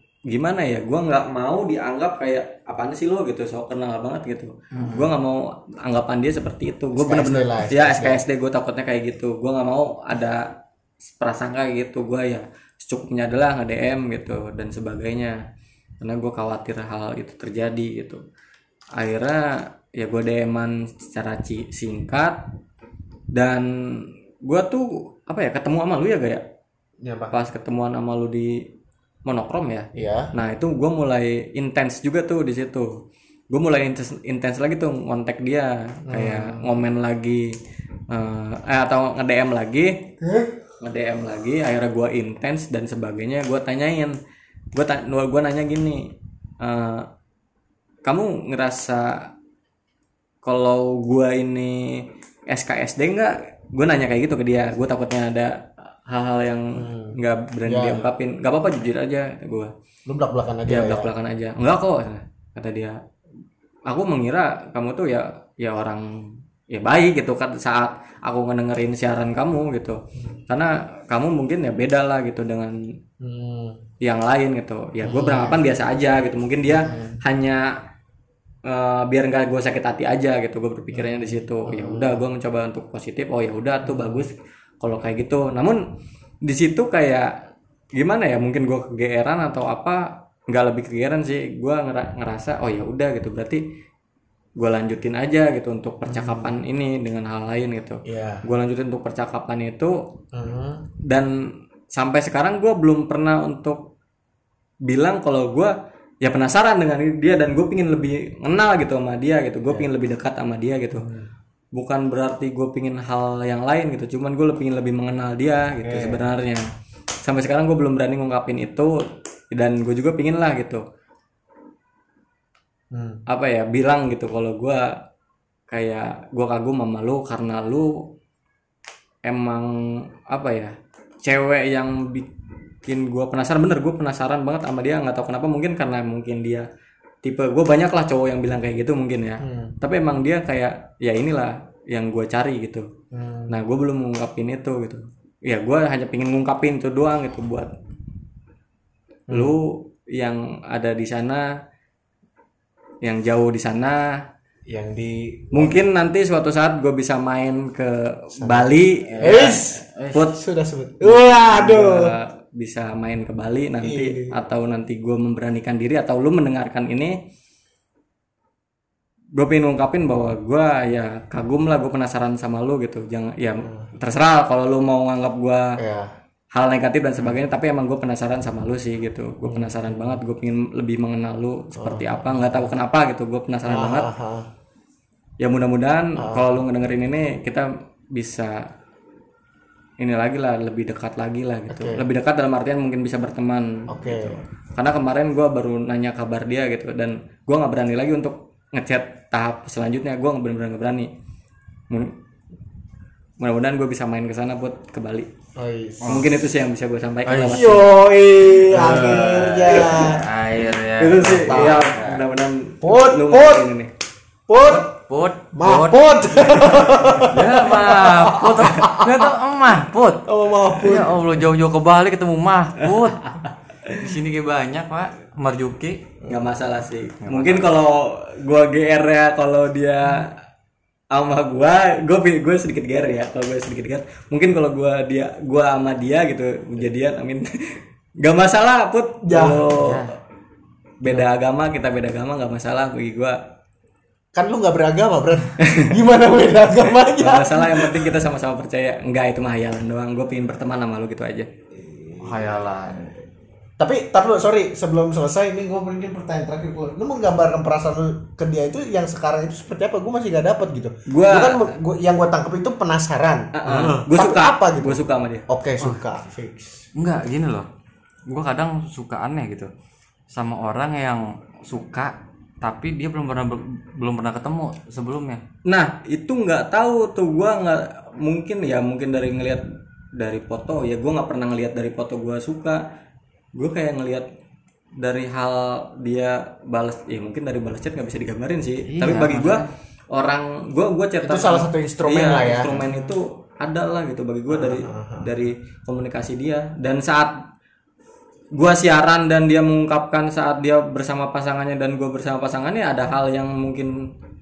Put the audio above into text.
gimana ya gue nggak mau dianggap kayak apaan sih lo? gitu so kenal banget gitu. Gue nggak mau anggapan dia seperti itu. Gue bener-bener lah, ya SKSD gue takutnya kayak gitu. Gue nggak mau ada prasangka gitu. Gue ya secukupnya adalah nge DM gitu dan sebagainya karena gue khawatir hal itu terjadi gitu. Akhirnya ya gue DM-an secara singkat dan gue tuh apa ya ketemu sama lu ya gak ya? Apa? pas ketemuan sama lu di monokrom ya? Iya. nah itu gue mulai intens juga tuh di situ. Gue mulai intens intens lagi tuh ngontek dia. Kayak ngomen lagi eh eh, atau nge DM lagi. Nge DM lagi akhirnya gue intens dan sebagainya gue tanyain gue ta gue nanya gini eh, kamu ngerasa kalau gue ini SKSD enggak gue nanya kayak gitu ke dia. Gue takutnya ada hal-hal yang nggak berani diungkapin. Nggak apa-apa jujur aja gue Lu belak-belakan aja. dia ya. belak belakan aja. Enggak kok kata dia. Aku mengira kamu tuh ya ya orang ya baik gitu kan saat aku ngedengerin siaran kamu gitu. Karena kamu mungkin ya beda lah gitu dengan Hmm. yang lain gitu. Ya gue beranggapan biasa aja gitu. Mungkin dia hanya eh, biar nggak gue sakit hati aja gitu gue berpikirnya di situ. Ya udah gue mencoba untuk positif. Oh ya udah tuh bagus kalau kayak gitu. Namun di situ kayak gimana ya mungkin gue kegeeran atau apa nggak lebih kegeeran sih. Gue ngerasa oh ya udah gitu. Berarti gue lanjutin aja gitu untuk percakapan ini dengan hal lain gitu. Iya. gue lanjutin untuk percakapan itu Hmm. dan sampai sekarang gue belum pernah untuk bilang kalau gue ya penasaran dengan dia dan gue pingin lebih kenal gitu sama dia gitu. Gue pingin lebih dekat sama dia gitu. Bukan berarti gue pingin hal yang lain gitu cuman gue pingin lebih mengenal dia gitu sebenarnya. Sampai sekarang gue belum berani ngungkapin itu dan gue juga pingin lah gitu Hmm. apa ya bilang gitu kalau gue kayak gue kagum sama lu karena lu emang apa ya cewek yang bikin gue penasaran. Bener gue penasaran banget sama dia nggak tahu kenapa. Mungkin karena mungkin dia tipe gue banyak lah cowok yang bilang kayak gitu mungkin ya. Hmm. tapi emang dia kayak ya inilah yang gue cari gitu. Hmm. nah gue belum ngungkapin itu gitu. Ya gue hanya pengen ngungkapin itu doang gitu buat lu yang ada di sana yang jauh di sana. Yang di mungkin nanti suatu saat gue bisa main ke Bali. Is put. sudah sebut. Waduh. Bisa main ke Bali nanti atau nanti gue memberanikan diri atau lu mendengarkan ini gue pengen ngungkapin bahwa gue ya kagum lah gue penasaran sama lu gitu. Jangan ya terserah kalau lu mau nganggap gue ya hal negatif dan sebagainya tapi emang gue penasaran sama lu sih gitu. Gue penasaran banget gue pengen lebih mengenal lu seperti apa. Nggak tahu kenapa gitu. Gue penasaran banget. Aha. ya mudah-mudahan kalau lu ngedengerin ini kita bisa ini lagi lah lebih dekat lagi lah gitu. Lebih dekat dalam artian mungkin bisa berteman oke. karena kemarin gua baru nanya kabar dia gitu. Dan gua nggak berani lagi untuk ngechat tahap selanjutnya. Gua nggak benar-benar nggak berani mudah-mudahan gue bisa main ke sana buat ke Bali. Oh, iya. mungkin itu sih yang bisa gue sampaikan lewat Yoi, akhirnya. air ya itu sih ya mudah-mudahan Put, put. ini. Put, put put. mahput. ya mahput ternyata mahput Oh, mahput. ya allah jauh-jauh ke Bali ketemu mahput di sini kayak banyak pak. Marjuki. Nggak masalah sih. Mungkin kalau gua GR ya kalau dia sama gua gua gue sedikit GR ya kalau gue sedikit GR mungkin kalau gua dia gua sama dia gitu kejadian amin nggak masalah put. Ya. kalau beda agama kita beda agama nggak masalah bagi gua. Kan lu nggak beragama, Bro. Gimana beda agamanya? nggak masalah yang penting kita sama-sama percaya. Enggak itu mah hayalan doang. Gue pengen berteman sama lu gitu aja. Khayalan Tapi tar dulu, sorry, sebelum selesai ini gue mungkin pertanyaan terakhir gue. Lu menggambarkan perasaan lu ke dia itu yang sekarang itu seperti apa? Gue masih gak dapet gitu. Gua- Gua kan gua, yang gue tangkap itu penasaran. gue Tapi suka apa gitu? gue suka sama dia Oke, suka, fix. enggak gini loh gue kadang suka aneh gitu sama orang yang suka tapi dia belum pernah belum pernah ketemu sebelumnya Nah itu nggak tahu tuh gua nggak mungkin ya mungkin dari ngelihat dari foto ya gua nggak pernah ngelihat dari foto gua suka gue kayak ngelihat dari hal dia balas ya mungkin dari balas chat nggak bisa digambarin sih. Iya, tapi bagi gua orang gua gua chat Itu salah satu instrumen iya, lah ya. instrumen itu ada lah gitu. Bagi gua dari dari komunikasi dia. Dan saat gua siaran dan dia mengungkapkan saat dia bersama pasangannya dan gua bersama pasangannya ada hal yang mungkin